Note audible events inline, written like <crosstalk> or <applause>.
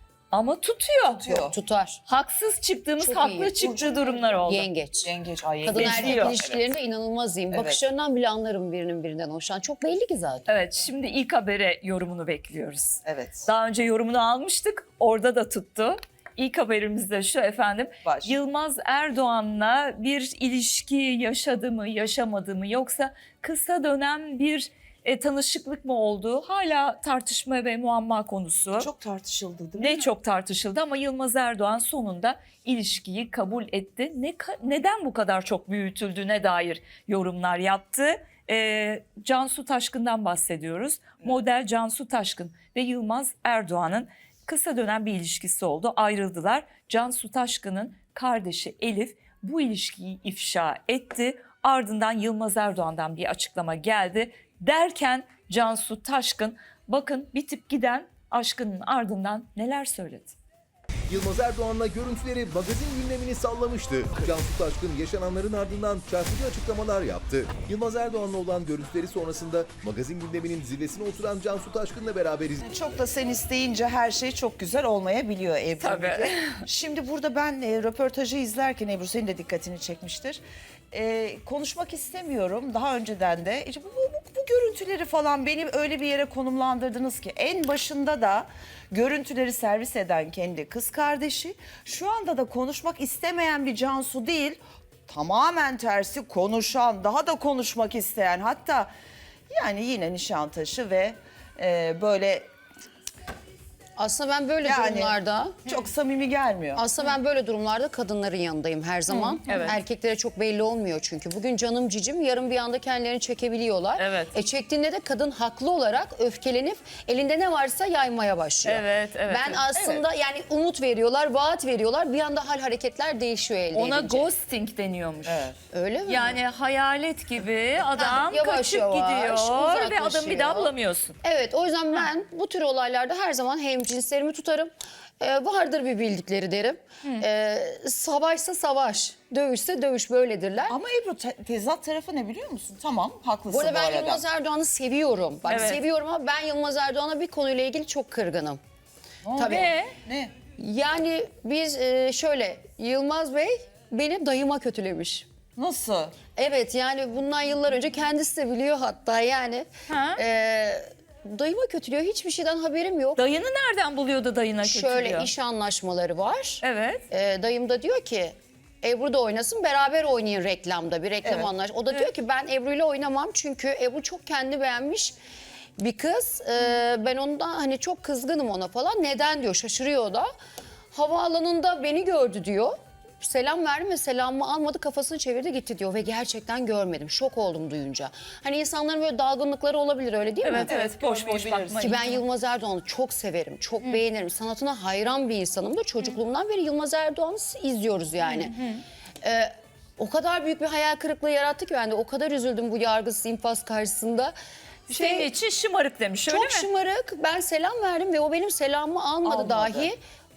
Ama tutuyor. Tutuyor. Tutar. Haksız çıktığımız, Çok haklı iyi. çıktığı durumlar oldu. Yengeç. Yengeç. Ay Kadın erkek Geziyor. ilişkilerinde inanılmaz iyiyim. Evet. Bakışlarından bile anlarım birinin birinden hoşlan. Çok belli ki zaten. Evet şimdi ilk habere yorumunu bekliyoruz. Evet. Daha önce yorumunu almıştık. Orada da tuttu. İlk haberimiz de şu efendim. Baş. Yılmaz Erdoğan'la bir ilişki yaşadı mı, yaşamadı mı yoksa kısa dönem bir e, tanışıklık mı oldu? Hala tartışma ve muamma konusu. Çok tartışıldı değil mi? ne çok tartışıldı ama Yılmaz Erdoğan sonunda ilişkiyi kabul etti. Ne neden bu kadar çok büyütüldüğüne dair yorumlar yaptı. E, Cansu Taşkın'dan bahsediyoruz. Model Cansu Taşkın ve Yılmaz Erdoğan'ın kısa dönem bir ilişkisi oldu. Ayrıldılar. Cansu Taşkın'ın kardeşi Elif bu ilişkiyi ifşa etti. Ardından Yılmaz Erdoğan'dan bir açıklama geldi. Derken Cansu Taşkın bakın bitip giden aşkının ardından neler söyledi. Yılmaz Erdoğan'la görüntüleri magazin gündemini sallamıştı. Cansu Taşkın yaşananların ardından çarpıcı açıklamalar yaptı. Yılmaz Erdoğan'la olan görüntüleri sonrasında magazin gündeminin zirvesine oturan Cansu Taşkın'la beraberiz. Çok da sen isteyince her şey çok güzel olmayabiliyor Ebru. Tabii. Şimdi burada ben e, röportajı izlerken Ebru senin de dikkatini çekmiştir. E, konuşmak istemiyorum. Daha önceden de işte bu, bu, bu görüntüleri falan beni öyle bir yere konumlandırdınız ki en başında da görüntüleri servis eden kendi kız kardeşi şu anda da konuşmak istemeyen bir Cansu değil tamamen tersi konuşan daha da konuşmak isteyen hatta yani yine Nişantaşı ve e, böyle Aslında ben böyle Yani- durumlarda çok samimi gelmiyor. Aslında ben böyle durumlarda kadınların yanındayım her zaman. evet. Erkeklere çok belli olmuyor çünkü. Bugün canım cicim yarın bir anda kendilerini çekebiliyorlar. Evet. E çektiğinde de kadın haklı olarak öfkelenip elinde ne varsa yaymaya başlıyor. Evet, evet, Ben evet. aslında yani umut veriyorlar, vaat veriyorlar. Bir anda hal hareketler değişiyor elde Ona edince. ghosting deniyormuş. Evet. Öyle mi? Yani hayalet gibi <laughs> adam yavaş kaçıp yavaş gidiyor ve adamı bir daha bulamıyorsun. Evet o yüzden ben bu tür olaylarda her zaman hem cinslerimi tutarım. Ee, vardır bir bildikleri derim. Ee, savaşsa savaş, dövüşse dövüş böyledirler. Ama Ebru te- tezat tarafı ne biliyor musun? Tamam haklısın Bu arada ben arada. Yılmaz Erdoğan'ı seviyorum. Bak Evet. seviyorum ama ben Yılmaz Erdoğan'a bir konuyla ilgili çok kırgınım. Ne oldu? Tabii. Ne? Ne? Yani biz e, şöyle Yılmaz Bey benim dayıma kötülemiş. Nasıl? Evet yani bundan yıllar önce kendisi de biliyor hatta yani. Ha? E, dayıma kötülüyor hiçbir şeyden haberim yok. Dayını nereden buluyordu dayına kötülüyor? Şöyle iş anlaşmaları var. Evet. Ee, dayım da diyor ki Ebru da oynasın beraber oynayın reklamda bir reklam Evet. anlaş. O da diyor ki ben Ebru ile oynamam çünkü Ebru çok kendi beğenmiş bir kız. Ee, ben ondan hani çok kızgınım ona falan. Neden diyor şaşırıyor da. Havaalanında beni gördü diyor. Selam verdim ve selamımı almadı kafasını çevirdi gitti diyor ve gerçekten görmedim. Şok oldum duyunca. Hani insanların böyle dalgınlıkları olabilir öyle değil mi? Evet evet boş boş bakmayın. Ki ben Yılmaz Erdoğan'ı çok severim, çok beğenirim. Sanatına hayran bir insanım da çocukluğumdan beri Yılmaz Erdoğan'ı izliyoruz yani. Ee, o kadar büyük bir hayal kırıklığı yarattı ki ben de o kadar üzüldüm bu yargısız infaz karşısında. Senin Ve için şımarık demiş öyle çok mi? şımarık. Ben selam verdim ve o benim selamımı almadı, Almadı. dahi.